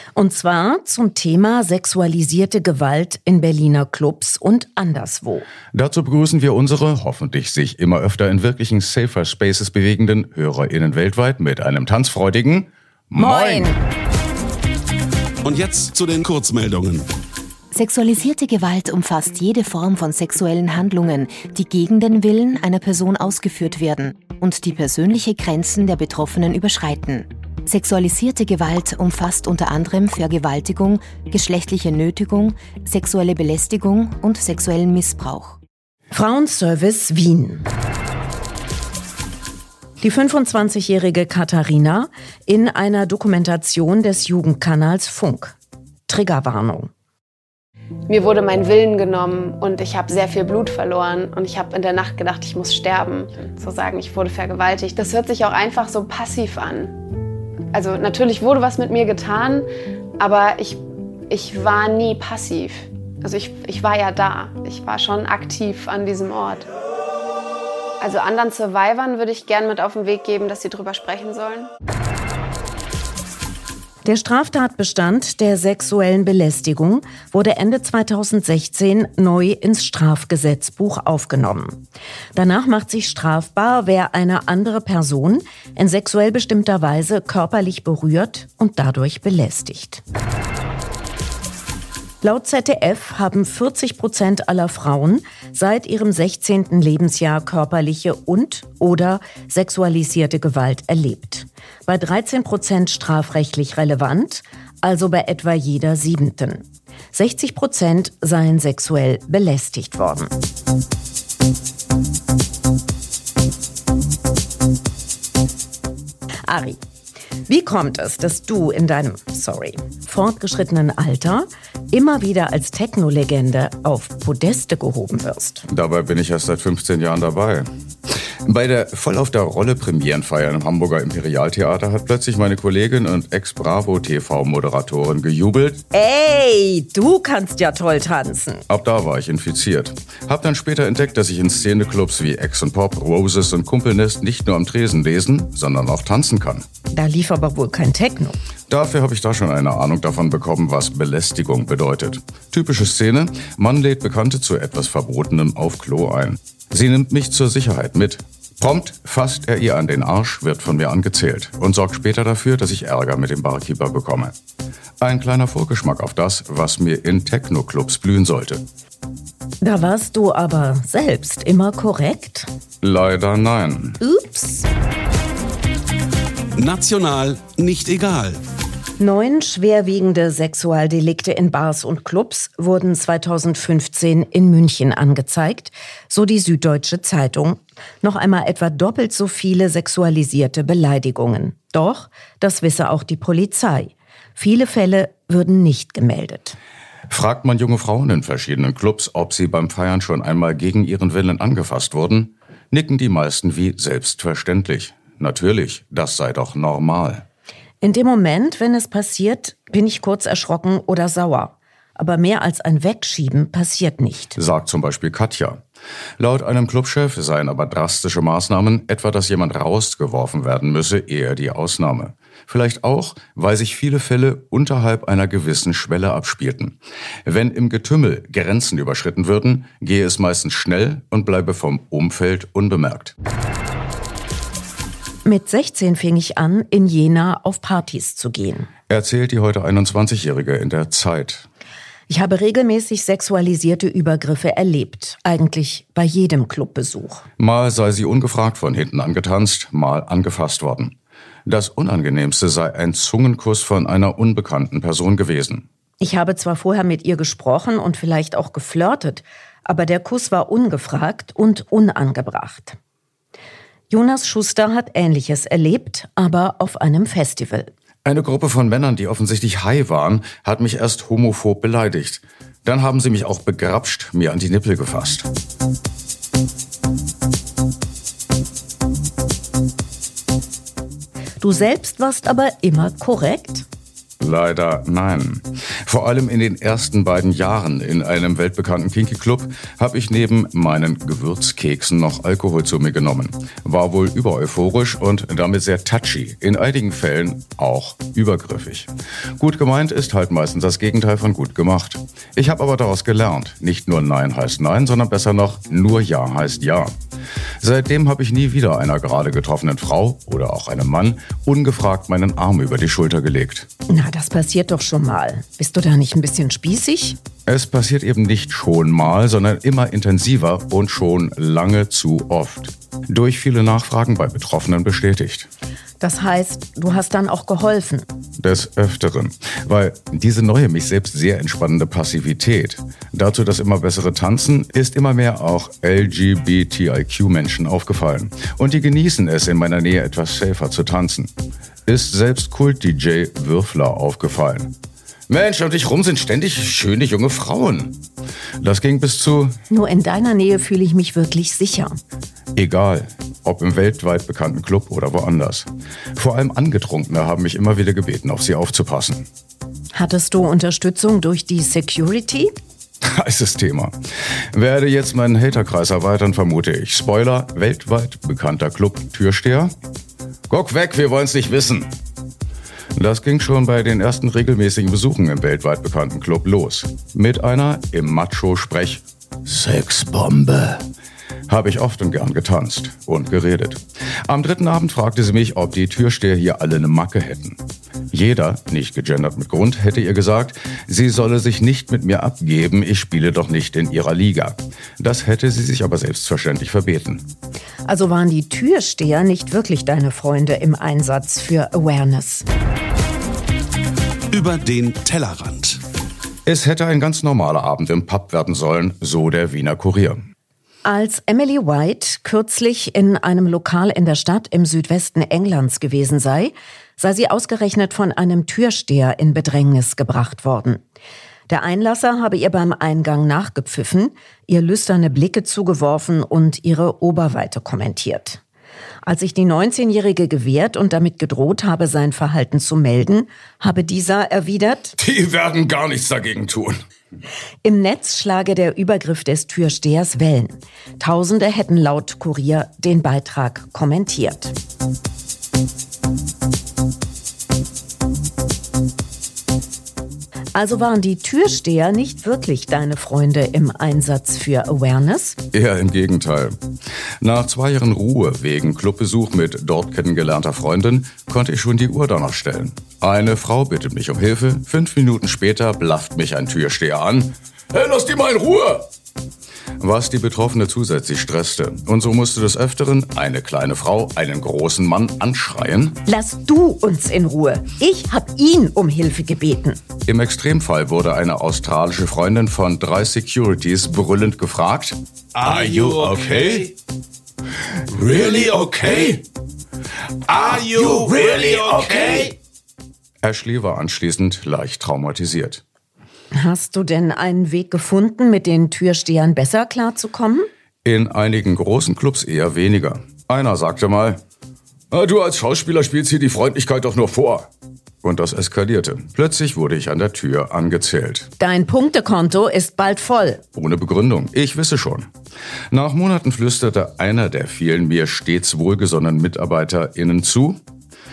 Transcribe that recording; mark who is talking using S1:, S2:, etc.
S1: Und zwar zum Thema sexualisierte Gewalt in Berliner Clubs und anderswo.
S2: Dazu begrüßen wir unsere, hoffentlich sich immer öfter in wirklichen Safer Spaces bewegenden HörerInnen weltweit mit einem tanzfreudigen
S1: Moin!
S3: Und jetzt zu den Kurzmeldungen.
S4: Sexualisierte Gewalt umfasst jede Form von sexuellen Handlungen, die gegen den Willen einer Person ausgeführt werden und die persönliche Grenzen der Betroffenen überschreiten. Sexualisierte Gewalt umfasst unter anderem Vergewaltigung, geschlechtliche Nötigung, sexuelle Belästigung und sexuellen Missbrauch.
S1: Frauenservice Wien. Die 25-jährige Katharina in einer Dokumentation des Jugendkanals Funk. Triggerwarnung.
S5: Mir wurde mein Willen genommen und ich habe sehr viel Blut verloren und ich habe in der Nacht gedacht, ich muss sterben. Zu sagen, ich wurde vergewaltigt, das hört sich auch einfach so passiv an. Also natürlich wurde was mit mir getan, aber ich, ich war nie passiv. Also ich, ich war ja da. Ich war schon aktiv an diesem Ort. Also anderen Survivern würde ich gern mit auf den Weg geben, dass sie drüber sprechen sollen.
S1: Der Straftatbestand der sexuellen Belästigung wurde Ende 2016 neu ins Strafgesetzbuch aufgenommen. Danach macht sich strafbar, wer eine andere Person in sexuell bestimmter Weise körperlich berührt und dadurch belästigt. Laut ZDF haben 40 Prozent aller Frauen seit ihrem 16. Lebensjahr körperliche und oder sexualisierte Gewalt erlebt. Bei 13 Prozent strafrechtlich relevant, also bei etwa jeder siebenten. 60 Prozent seien sexuell belästigt worden. Ari, wie kommt es, dass du in deinem, sorry, fortgeschrittenen Alter immer wieder als Techno-Legende auf Podeste gehoben wirst?
S2: Dabei bin ich erst seit 15 Jahren dabei. Bei der voll auf der Rolle Premierenfeier im Hamburger Imperialtheater hat plötzlich meine Kollegin und Ex-Bravo-TV-Moderatorin gejubelt.
S1: Ey, du kannst ja toll tanzen.
S2: Ab da war ich infiziert. Hab dann später entdeckt, dass ich in Szeneclubs wie Ex und Pop, Roses und Kumpelnest nicht nur am Tresen lesen, sondern auch tanzen kann.
S1: Da lief aber wohl kein Techno.
S2: Dafür habe ich da schon eine Ahnung davon bekommen, was Belästigung bedeutet. Typische Szene, Mann lädt Bekannte zu etwas Verbotenem auf Klo ein. Sie nimmt mich zur Sicherheit mit. Prompt fasst er ihr an den Arsch, wird von mir angezählt und sorgt später dafür, dass ich Ärger mit dem Barkeeper bekomme. Ein kleiner Vorgeschmack auf das, was mir in Techno-Clubs blühen sollte.
S1: Da warst du aber selbst immer korrekt?
S2: Leider nein.
S1: Ups.
S3: National nicht egal.
S1: Neun schwerwiegende Sexualdelikte in Bars und Clubs wurden 2015 in München angezeigt, so die Süddeutsche Zeitung. Noch einmal etwa doppelt so viele sexualisierte Beleidigungen. Doch, das wisse auch die Polizei. Viele Fälle würden nicht gemeldet.
S2: Fragt man junge Frauen in verschiedenen Clubs, ob sie beim Feiern schon einmal gegen ihren Willen angefasst wurden, nicken die meisten wie selbstverständlich. Natürlich, das sei doch normal.
S1: In dem Moment, wenn es passiert, bin ich kurz erschrocken oder sauer. Aber mehr als ein Wegschieben passiert nicht.
S2: Sagt zum Beispiel Katja. Laut einem Clubchef seien aber drastische Maßnahmen, etwa dass jemand rausgeworfen werden müsse, eher die Ausnahme. Vielleicht auch, weil sich viele Fälle unterhalb einer gewissen Schwelle abspielten. Wenn im Getümmel Grenzen überschritten würden, gehe es meistens schnell und bleibe vom Umfeld unbemerkt.
S1: Mit 16 fing ich an, in Jena auf Partys zu gehen.
S2: Erzählt die heute 21-Jährige in der Zeit.
S1: Ich habe regelmäßig sexualisierte Übergriffe erlebt, eigentlich bei jedem Clubbesuch.
S2: Mal sei sie ungefragt von hinten angetanzt, mal angefasst worden. Das Unangenehmste sei ein Zungenkuss von einer unbekannten Person gewesen.
S1: Ich habe zwar vorher mit ihr gesprochen und vielleicht auch geflirtet, aber der Kuss war ungefragt und unangebracht. Jonas Schuster hat Ähnliches erlebt, aber auf einem Festival.
S2: Eine Gruppe von Männern, die offensichtlich high waren, hat mich erst homophob beleidigt. Dann haben sie mich auch begrapscht, mir an die Nippel gefasst.
S1: Du selbst warst aber immer korrekt?
S2: Leider nein. Vor allem in den ersten beiden Jahren in einem weltbekannten Kinky Club habe ich neben meinen Gewürzkeksen noch Alkohol zu mir genommen. War wohl übereuphorisch und damit sehr touchy. In einigen Fällen auch übergriffig. Gut gemeint ist halt meistens das Gegenteil von gut gemacht. Ich habe aber daraus gelernt. Nicht nur Nein heißt Nein, sondern besser noch nur Ja heißt Ja. Seitdem habe ich nie wieder einer gerade getroffenen Frau oder auch einem Mann ungefragt meinen Arm über die Schulter gelegt.
S1: Das passiert doch schon mal. Bist du da nicht ein bisschen spießig?
S2: Es passiert eben nicht schon mal, sondern immer intensiver und schon lange zu oft. Durch viele Nachfragen bei Betroffenen bestätigt.
S1: Das heißt, du hast dann auch geholfen.
S2: Des Öfteren. Weil diese neue, mich selbst sehr entspannende Passivität, dazu das immer bessere Tanzen, ist immer mehr auch LGBTIQ-Menschen aufgefallen. Und die genießen es, in meiner Nähe etwas safer zu tanzen. Ist selbst Kult-DJ Würfler aufgefallen. Mensch, um dich rum sind ständig schöne junge Frauen. Das ging bis zu...
S1: Nur in deiner Nähe fühle ich mich wirklich sicher.
S2: Egal, ob im weltweit bekannten Club oder woanders. Vor allem Angetrunkene haben mich immer wieder gebeten, auf sie aufzupassen.
S1: Hattest du Unterstützung durch die Security?
S2: Heißes Thema. Werde jetzt meinen Haterkreis erweitern, vermute ich. Spoiler, weltweit bekannter Club-Türsteher. Guck weg, wir wollen's nicht wissen. Das ging schon bei den ersten regelmäßigen Besuchen im weltweit bekannten Club los. Mit einer im Macho-Sprech Sexbombe habe ich oft und gern getanzt und geredet. Am dritten Abend fragte sie mich, ob die Türsteher hier alle eine Macke hätten. Jeder, nicht gegendert mit Grund, hätte ihr gesagt, sie solle sich nicht mit mir abgeben, ich spiele doch nicht in ihrer Liga. Das hätte sie sich aber selbstverständlich verbeten.
S1: Also waren die Türsteher nicht wirklich deine Freunde im Einsatz für Awareness.
S3: Über den Tellerrand.
S2: Es hätte ein ganz normaler Abend im Pub werden sollen, so der Wiener Kurier.
S1: Als Emily White kürzlich in einem Lokal in der Stadt im Südwesten Englands gewesen sei, sei sie ausgerechnet von einem Türsteher in Bedrängnis gebracht worden. Der Einlasser habe ihr beim Eingang nachgepfiffen, ihr lüsterne Blicke zugeworfen und ihre Oberweite kommentiert. Als sich die 19-Jährige gewehrt und damit gedroht habe, sein Verhalten zu melden, habe dieser erwidert,
S2: Die werden gar nichts dagegen tun.
S1: Im Netz schlage der Übergriff des Türstehers Wellen. Tausende hätten laut Kurier den Beitrag kommentiert. Also waren die Türsteher nicht wirklich deine Freunde im Einsatz für Awareness?
S2: Eher im Gegenteil. Nach zwei Jahren Ruhe wegen Clubbesuch mit dort kennengelernter Freundin konnte ich schon die Uhr danach stellen. Eine Frau bittet mich um Hilfe, fünf Minuten später blafft mich ein Türsteher an. Hey, lass die mal in Ruhe! Was die Betroffene zusätzlich stresste. Und so musste des Öfteren eine kleine Frau einen großen Mann anschreien.
S1: Lass du uns in Ruhe. Ich hab ihn um Hilfe gebeten.
S2: Im Extremfall wurde eine australische Freundin von drei Securities brüllend gefragt.
S3: Are you okay? Really okay? Are you really okay?
S2: Ashley war anschließend leicht traumatisiert.
S1: Hast du denn einen Weg gefunden, mit den Türstehern besser klarzukommen?
S2: In einigen großen Clubs eher weniger. Einer sagte mal, "Ah, du als Schauspieler spielst hier die Freundlichkeit doch nur vor. Und das eskalierte. Plötzlich wurde ich an der Tür angezählt.
S1: Dein Punktekonto ist bald voll.
S2: Ohne Begründung. Ich wisse schon. Nach Monaten flüsterte einer der vielen mir stets wohlgesonnenen MitarbeiterInnen zu,